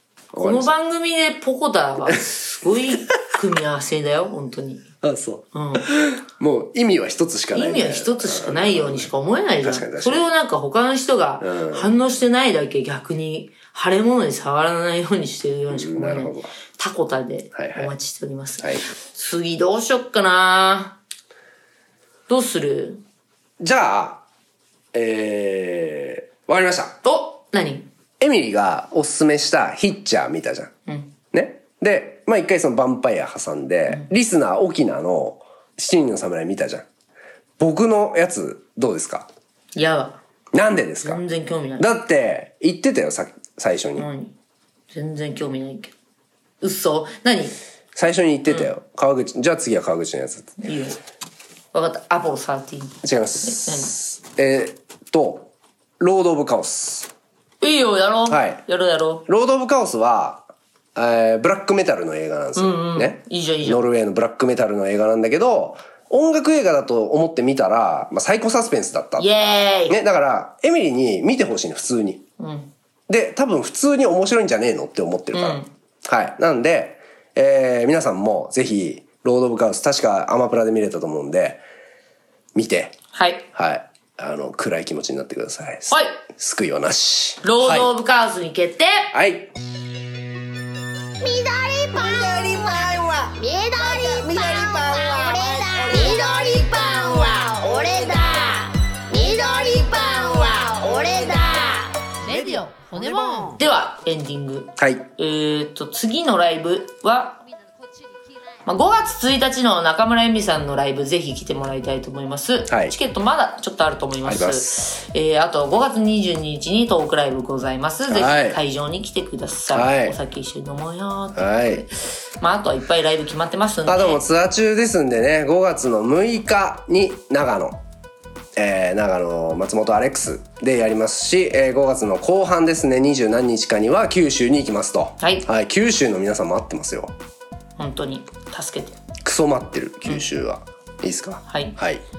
この番組でポコタはすごい組み合わせだよ、本当に。。あそううんもう意味は一つしかない意みたい味なは一つしかないようにしか思えないじゃん。確かに確かそにれをなんか他の人がうん反応してないだけ逆に腫れ物に触らないようにしてるようにしか思えなないるほど。タコタではいはいお待ちしております。はい次どうしよっかなどうするじゃあえー、わかりましたお何エミリーがおすすめしたヒッチャー見たじゃん。ね。で、まあ一回そのヴァンパイア挟んで、リスナー沖縄の七人の侍見たじゃん。僕のやつどうですかいやわ。なんでですか全然興味ない。だって言ってたよさ最初に。何全然興味ないけど。嘘何最初に言ってたよ。川口、じゃあ次は川口のやつ。いいよ。わかった。アポロ13。違います。えーっと、ロード・オブ・カオス。いいよ、やろう。はいやろうやろロード・オブ・カオスは、えーブラックメタルの映画なんですよ。ね。いいじゃんいいじゃんノルウェーのブラックメタルの映画なんだけど、音楽映画だと思って見たら、まあ、サイコサスペンスだったう。イ。エーイ、ね、だから、エミリーに見てほしいの、普通に。で、多分普通に面白いんじゃねえのって思ってるから。はい。なんで、えー皆さんもぜひ、ロード・オブ・カウス、確かアマプラで見れたと思うんで、見て、はい。はい。あの、暗い気持ちになってください。はい。救いはなし。ロード・オブ・ブ・カースに決定、はい。はい緑パンは緑パンは俺だ緑パンは俺だ緑パンは俺だレディオ骨もんでは、エンディング。はい。えー、と、次のライブは、まあ、5月1日の中村恵美さんのライブ、ぜひ来てもらいたいと思います。はいチケットまだちょっとあると思いま。ありますえー、あと、5月22日にトークライブございます。ぜひはい会場に来てください。はいお酒一緒に飲もうよーはい。まあ、あとはいっぱいライブ決まってますんで。あ、でもツアー中ですんでね、5月の6日に長野。えー長野松本アレックスでやりますし、えー5月の後半ですね二十何日かには九州に行きますとはい九州の皆さん待ってますよ本当に、助けて。クソ待ってる九州は、いいですかはいはい、